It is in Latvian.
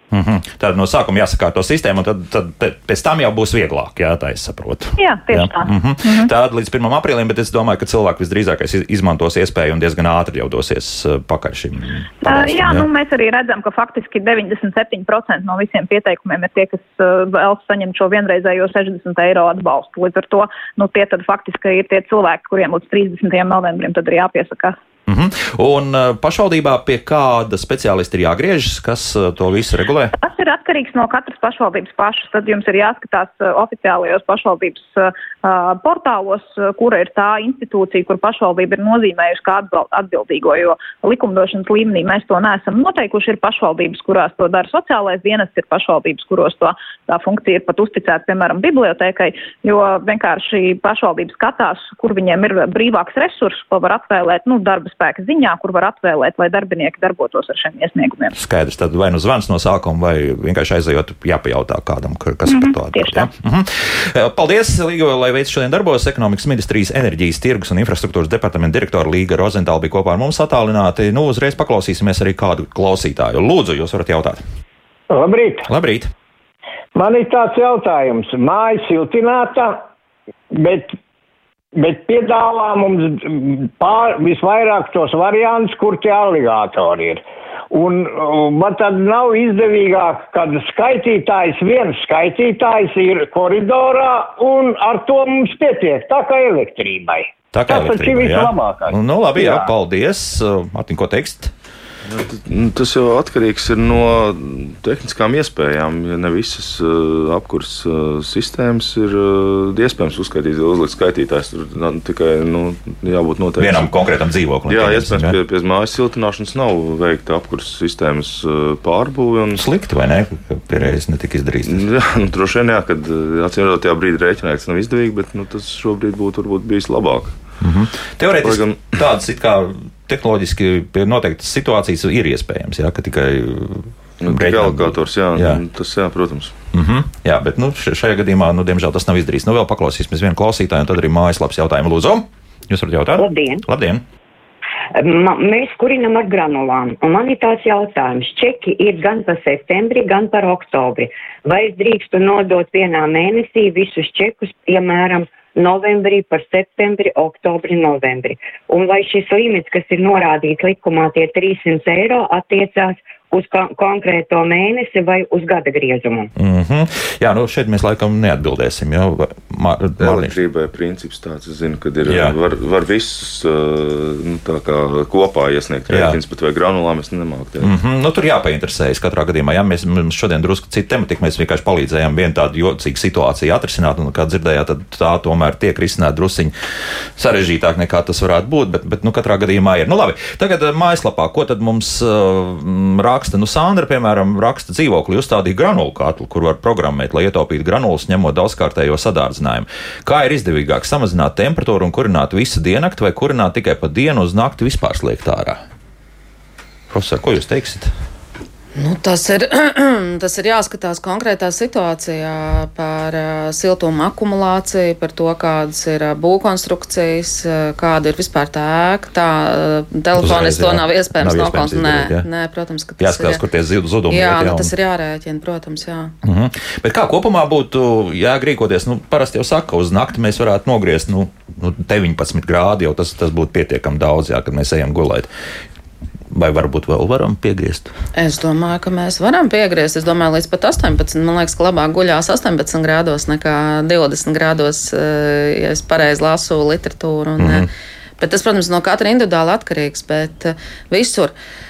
Mm -hmm. Tad no sākuma jāsakārto sistēma, un tad, tad pēc tam jau būs vieglāk. Jā, tā es saprotu. Jā, tieši jā. tā. Mm -hmm. Mm -hmm. Tāda līdz 1. aprīlim, bet es domāju, ka cilvēki visdrīzāk izmantos iespēju un diezgan ātri jau dosies uh, pakaļ šim. Pabalstam, jā, jā. Nu, mēs arī redzam, ka faktiski 97% no visiem pieteikumiem ir tie, kas uh, vēlas saņemt šo vienreizējo 60 eiro atbalstu. Līdz ar to nu, tie faktiski ir tie cilvēki, kuriem līdz 30. novembrim ir jāpiesakās. Mm -hmm. Un pašvaldībā pie kāda speciālista ir jāgriežas, kas to visu regulē? Tas ir atkarīgs no katras pašvaldības pašas. Tad jums ir jāskatās oficiālajos pašvaldības uh, portālos, kura ir tā institūcija, kur pašvaldība ir nozīmējusi kā atbildīgo, jo likumdošanas līmenī mēs to neesam noteikuši. Ir pašvaldības, kurās to dara sociālais dienests, ir pašvaldības, kuros to, tā funkcija ir pat uzticēta, piemēram, bibliotekai, jo vienkārši pašvaldības skatās, kur viņiem ir brīvāks resurss, ko var atvēlēt nu, darba spēka ziņā, kur var atvēlēt, lai darbinieki darbotos ar šiem iesniegumiem. Skaidrs, tad vai nu zvans no sākuma, vai vienkārši aizejot, jāpajautā kādam, kas mm -hmm, par to atbild. Ja? Mm -hmm. Paldies, Līgo, lai veids šodien darbojas. Ekonomikas ministrijas enerģijas, tirgus un infrastruktūras departamenta direktora Līga Rozentāla bija kopā ar mums attālināti. Nu, uzreiz paklausīsimies arī kādu klausītāju. Lūdzu, jūs varat jautāt. Labrīt! Labrīt. Man ir tāds jautājums. Māja siltināta, bet Bet piedāvā mums pār, visvairāk tos variantus, kur tie aligātori ir. Un man tad nav izdevīgāk, kad skaitītājs, viens skaitītājs ir koridorā, un ar to mums pietiek, tā kā elektrībai. Tā kā Tas taču ir vislabākais. Nu, nu, labi, jā, jā paldies. Mārtiņ, ko tekst? Nu, tas jau atkarīgs no tehniskām iespējām. Ja ne visas uh, apkurses uh, sistēmas ir uh, iespējams uzskaitīt, uzlikt skaitītājs. Tur nu, tikai nu, jābūt noteikti. Vienam konkrētam dzīvoklim. Jā, iespējams, pie, pie mājas siltināšanas nav veikta apkurses sistēmas pārbūve. Un... Slikti vai ne? Pierreiz netika izdarīts. Jā, nu, droši vien jā, kad atcīmredzot tajā brīdī rēķināt, tas nav izdevīgi, bet nu, tas šobrīd būtu varbūt bijis labāk. Mm -hmm. Teorētiski gan... tādas it kā tehnoloģiski pie noteiktas situācijas ir iespējams, jā, ka tikai. Nu, Reģionālgators, jā, jā. Tas, jā, protams. Mm -hmm, jā, bet nu, šajā gadījumā, nu, diemžēl tas nav izdarīts. Nu, vēl paklausīsimies vienu klausītāju, un tad arī mājaslapas jautājumu lūdzu. Jūs varat jautāt? Labdien! Labdien. Ma, mēs kurinam ar granulām, un man ir tāds jautājums. Čeki ir gan par septembri, gan par oktobri. Vai es drīkstu nodot vienā mēnesī visus čekus, piemēram, novembrī, par septembri, oktobri, novembri. Un vai šis limits, kas ir norādīts likumā, tie 300 eiro attiecās uz konkrēto mēnesi vai uz gada griezumu. Mm -hmm. Jā, nu šeit mēs laikam neatbildēsim. Jo elektrībai princips tāds, es zinu, ka ir, Jā. var, var visus nu, kā, kopā iesniegt rēķins, bet vai granulām es nemāku. Mm -hmm. nu, tur jāpainteresējas katrā gadījumā. Jā, mēs šodien drusku citu tematiku, mēs vienkārši palīdzējām vienu tādu jocīgu situāciju atrisināt, un kā dzirdējāt, tad tā tomēr tiek risināta drusiņi sarežģītāk nekā tas varētu būt, bet, bet nu, katrā gadījumā ir. Nu, labi, tagad mājaslapā, ko tad mums uh, rāk raksta, nu, Sandra, piemēram, raksta dzīvokli, uzstādīja granulu katlu, kur var programmēt, lai ietaupītu granulas, ņemot daudzkārtējo sadārdzinājumu. Kā ir izdevīgāk samazināt temperatūru un kurināt visu diennakti, vai kurināt tikai pa dienu uz nakti vispār slēgt ārā? Profesor, ko jūs teiksiet? Nu, tas, ir, tas ir jāskatās konkrētā situācijā par siltuma akumulāciju, par to, kādas ir būvkonstrukcijas, kāda ir vispār tā ēka. Tā telefoniski to nav iespējams nokonstatēt. Nē, nē, protams, ka tas jāskatās, ir. kur tie zudumi jā, ir. Jā, nu, tas ir jārēķina, protams, jā. Uh mhm. -huh. Bet kā kopumā būtu jāgrīkoties? Nu, parasti jau saka, uz nakti mēs varētu nogriezt nu, nu, 19 grādi, jau tas, tas būtu pietiekami daudz, jā, kad mēs ejam gulēt. Vai varbūt vēl varam piegriezt? Es domāju, ka mēs varam piegriezt. Es domāju, līdz pat 18. Man liekas, ka labāk guļās 18 grādos nekā 20 grādos, eh, ja es pareizi lasu literatūru. Un, mm -hmm. Bet tas, protams, no katra individuāli atkarīgs, bet eh, visur.